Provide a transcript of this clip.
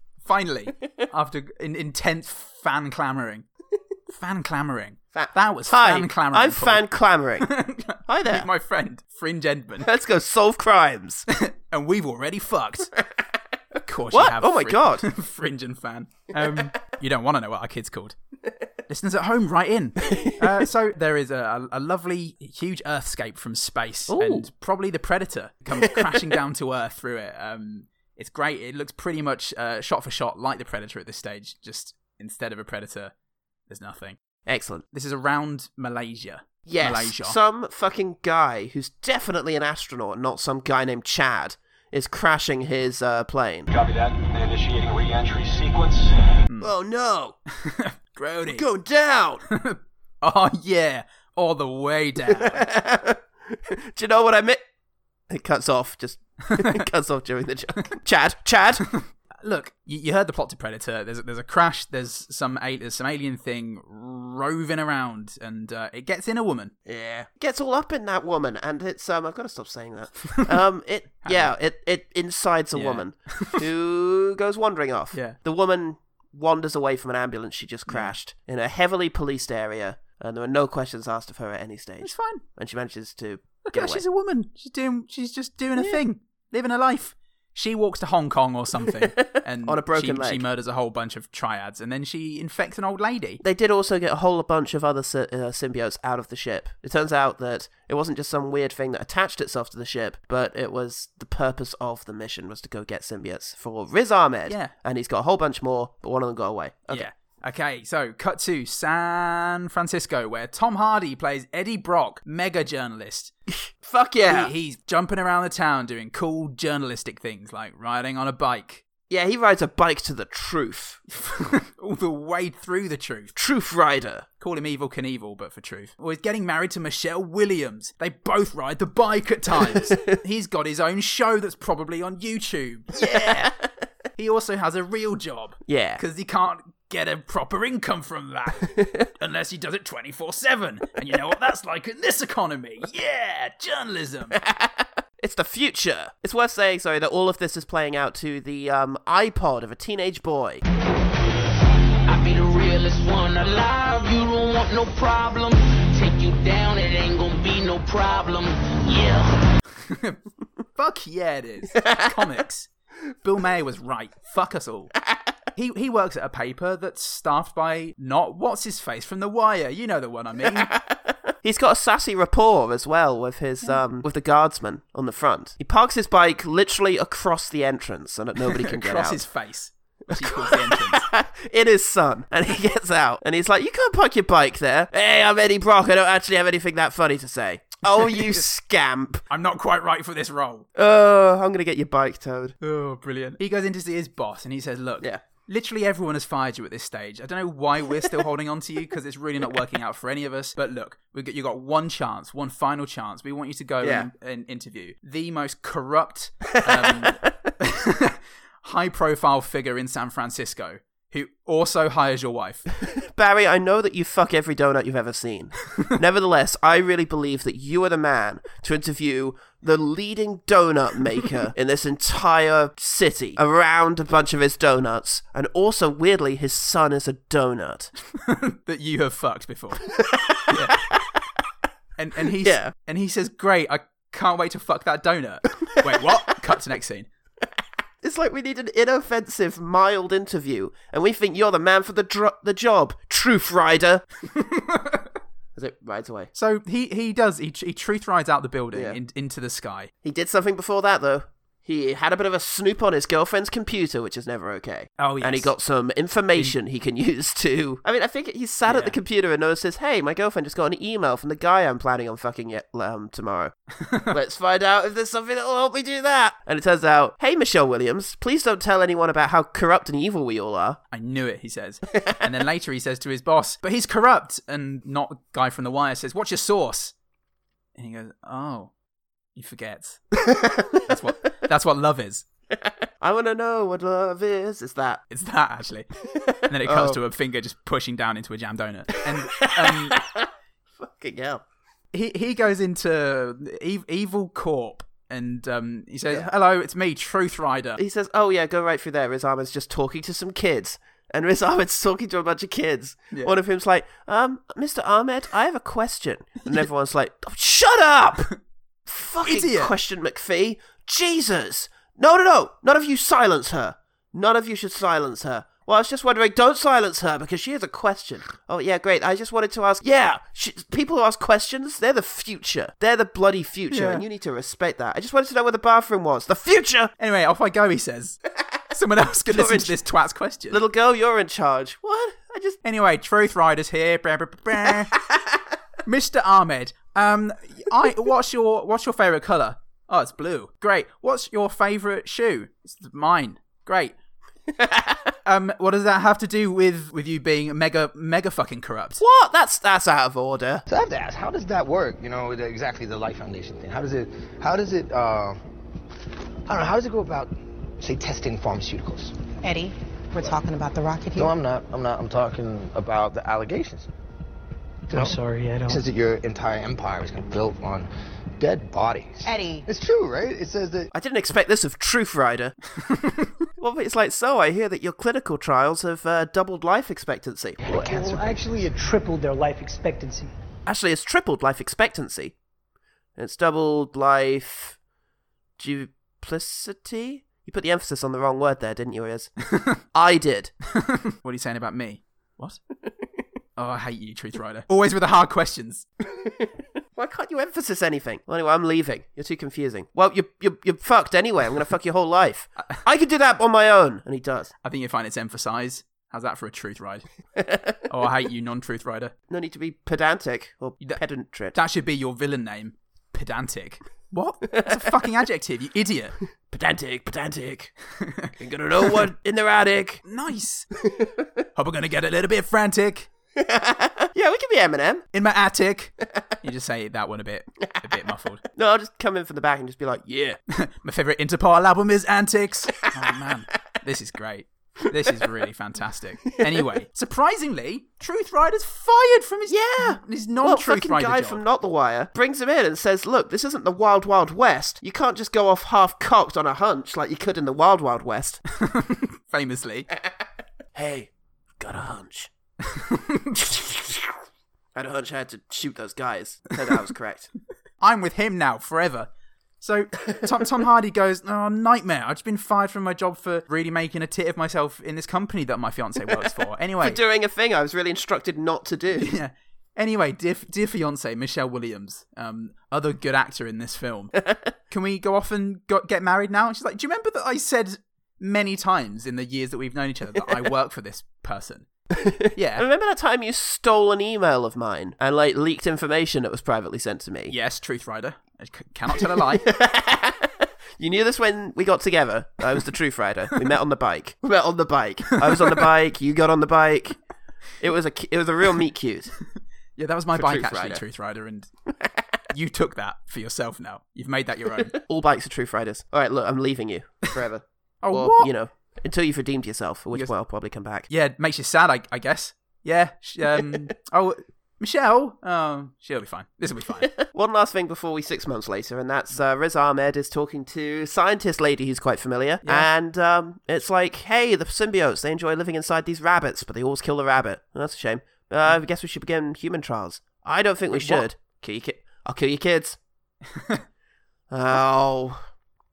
finally, after in, intense fan clamoring. Fan clamoring. Fa- that was Hi, fan clamoring. I'm Paul. fan clamoring. Hi there. Meet my friend, Fringe Endman. Let's go solve crimes. and we've already fucked. Of course you What? have. Oh my Fri- God. Fringe and fan. Um, you don't want to know what our kid's called. Listeners at home, write in. Uh, so there is a, a lovely, huge Earthscape from space, Ooh. and probably the Predator comes crashing down to Earth through it. Um, it's great. It looks pretty much uh, shot for shot like the Predator at this stage, just instead of a predator, there's nothing. Excellent. This is around Malaysia. Yes, Malaysia. some fucking guy who's definitely an astronaut, not some guy named Chad, is crashing his uh, plane. Copy that. Initiating re-entry sequence. Hmm. Oh no! Grody. Go down! Oh yeah, all the way down. Do you know what I meant? It cuts off. Just it cuts off during the joke. Chad, Chad. Look, you, you heard the plot to Predator. There's a, there's a crash. There's some a- there's some alien thing roving around, and uh, it gets in a woman. yeah, gets all up in that woman, and it's um. I've got to stop saying that. Um, it yeah, it it incides a Yeah. woman who goes wandering off. Yeah. the woman wanders away from an ambulance she just crashed in a heavily policed area, and there are no questions asked of her at any It's stage, fine. and she manages to Look get at away. her. She's a woman. She's doing. She's just doing a thing, living her life. She walks to Hong Kong or something, and On a broken she, leg. she murders a whole bunch of triads, and then she infects an old lady. they did also get a whole bunch of other sy- uh, symbiotes out of the ship. It turns out that it wasn't just some weird thing that attached itself to the ship, but it was the purpose of the mission was to go get symbiotes for Riz Ahmed. Yeah. And he's got a whole bunch more, but one of them got away. Okay. Yeah. Okay, so cut to San Francisco, where Tom Hardy plays Eddie Brock, mega journalist. Fuck yeah. He, he's jumping around the town doing cool journalistic things like riding on a bike yeah, he rides a bike to the truth. all the way through the truth. Truth rider. Call him Evil Knievel, but for truth. Or he's getting married to Michelle Williams. They both ride the bike at times. he's got his own show that's probably on YouTube. Yeah. He also has a real job. Yeah. Because he can't get a proper income from that unless he does it 24 7. And you know what that's like in this economy? Yeah, journalism. It's the future. It's worth saying, sorry, that all of this is playing out to the um, iPod of a teenage boy. I be the realest one alive. You don't want no problem. Take you down, it ain't gonna be no problem. Yeah. Fuck yeah, it is. Comics. Bill Mayer was right. Fuck us all. He, he works at a paper that's staffed by not what's his face from The Wire. You know the one I mean. He's got a sassy rapport as well with his um with the guardsman on the front. He parks his bike literally across the entrance so that nobody can get Across out. his face. Which he calls the entrance. it is sun, and he gets out, and he's like, "You can't park your bike there." Hey, I'm Eddie Brock. I don't actually have anything that funny to say. Oh, you scamp! I'm not quite right for this role. Oh, I'm gonna get your bike towed. Oh, brilliant. He goes in to see his boss and he says, Look, Yeah. literally everyone has fired you at this stage. I don't know why we're still holding on to you because it's really not working out for any of us. But look, we got, you got one chance, one final chance. We want you to go Yeah. and, and interview the most corrupt, um, high profile figure in San Francisco who also hires your wife. Barry, I know that you fuck every donut you've ever seen. Nevertheless, I really believe that you are the man to interview the leading donut maker in this entire city around a bunch of his donuts. And also, weirdly, his son is a donut. that you have fucked before. Yeah. And and he's Yeah. and he says, "Great, I can't wait to fuck that donut." Wait, what? Cut to next scene. It's like we need an inoffensive, mild interview, and we think you're the man for the dro- the job, Truth Rider. As it rides away. So he he does he tr- he truth rides out the building Yeah. in, into the sky. He did something before that, though. He had a bit of a snoop on his girlfriend's computer, which is never okay. Oh, yes. And he got some information he can use to. I mean, I think he sat at the computer and notices, hey, my girlfriend just got an email from the guy I'm planning on fucking yet, um, tomorrow. Let's find out if there's something that'll help me do that. And it turns out, hey, Michelle Williams, please don't tell anyone about how corrupt and evil we all are. I knew it, he says. and then later he says to his boss, "But he's corrupt." And not guy from the wire says, "What's your source?" And he goes, "Oh, you forget." that's what that's what love is. I want to know what love is. Is that. It's that actually. And then it comes to a finger just pushing down into a jam donut. And um, Fucking hell. he he goes into ev- evil corp and um, he says, "Hello, it's me, Truth Rider." He says, oh, yeah, go right through there. Riz Ahmed's just talking to some kids. And Riz Ahmed's talking to a bunch of kids. One of whom's like, um, Mr. Ahmed, I have a question. And everyone's like, "Oh, shut up! Fucking Idiot. question, McPhee. Jesus! No, no, no! None of you silence her. None of you should silence her. Well, I was just wondering, don't silence her because she has a question. Oh, yeah, great. I just wanted to ask. Yeah, she, people who ask questions, they're the future. They're the bloody future, Yeah. and you need to respect that. I just wanted to know where the bathroom was. The future! Anyway, off I go. He says. Someone else could listen George. to this twat's question. Little girl, you're in charge. What? I just. Anyway, Truth Riders here. Brr, brr, brr, brr. Mr. Ahmed, um, I what's your what's your favorite color? Oh, it's blue. Great. What's your favorite shoe? It's mine. Great. um, what does that have to do with with you being mega mega fucking corrupt? What? That's that's out of order. So I have to ask, how does that work? You know, the, exactly the Life Foundation thing. How does it? How does it? Uh, I don't know. How does it go about, say, testing pharmaceuticals? Eddie, we're talking about the rocket here. No, I'm not. I'm not. I'm talking about the allegations. I'm sorry, I don't. Since your entire empire is built on dead bodies. Eddie. It's true, right? It says that. I didn't expect this of Truth Rider. well, it's like so. I hear that your clinical trials have uh, doubled life expectancy. Well, actually, it tripled their life expectancy. Actually, it's tripled life expectancy. It's doubled life duplicity. You put the emphasis on the wrong word there, didn't you, Iz? I did. What are you saying about me? What? oh, I hate you, Truth Rider. Always with the hard questions. Why can't you emphasize anything? Well, anyway, I'm leaving. You're too confusing. Well, you you you're fucked anyway. I'm gonna fuck your whole life. I could do that on my own, and he does. I think you find it's emphasized. How's that for a Truth Ride? oh, I hate you, non-Truth Rider. No need to be pedantic or That- pedantry. That should be your villain name. Pedantic. What? That's a fucking adjective, you idiot. pedantic, pedantic. You're gonna know what in their attic. Nice. Hope we're gonna get a little bit frantic Yeah, we can be Eminem. in my attic. You just say that one a bit, a bit muffled. No, I'll just come in from the back and just be like, yeah. My favorite Interpol album is Antics. Oh man, this is great. This is really fantastic. Anyway, surprisingly, Truth Rider's fired from his Yeah. his Well, non-Truth fucking Rider guy job. from Not the Wire brings him in and says, "Look, this isn't the Wild Wild West. You can't just go off half cocked on a hunch like you could in the Wild Wild West." famously. hey, got a hunch. had a hunch I had to shoot those guys. Turned out I was correct. I'm with him now forever. So Tom, Tom Hardy goes, oh, nightmare. I've just been fired from my job for really making a tit of myself in this company that my fiance works for. Anyway, For doing a thing I was really instructed not to do. yeah. Anyway, dear, dear fiance, Michelle Williams, um, other good actor in this film. Can we go off and go, get married now? And she's like, do you remember that I said many times in the years that we've known each other that I work for this person? I Yeah. remember that time you stole an email of mine and like leaked information that was privately sent to me. Yes, Truth Rider. I c- cannot tell a lie. You knew this when we got together. I was the truth rider. We met on the bike. We met on the bike. I was on the bike. You got on the bike. It was a it was a real meet cute. Yeah, that was my bike Truth actually, Rider. Truth Rider, and you took that for yourself now. You've made that your own. All bikes are truth riders. All right, look, I'm leaving you forever. Oh, or what? you know, until you've redeemed yourself, at which Yes. point I'll probably come back. Yeah, it makes you sad, I, I guess. Yeah. sh- Um, oh, Michelle. Um, she'll be fine. This will be fine. One last thing before we six months later, and that's uh, Riz Ahmed is talking to scientist lady who's quite familiar, Yeah. and um, it's like, hey, the symbiotes they enjoy living inside these rabbits, but they always kill the rabbit. Well, that's a shame. Uh, I guess we should begin human trials. I don't think we Mm. Wait, what? should. Kill your ki- I'll kill your kids. oh,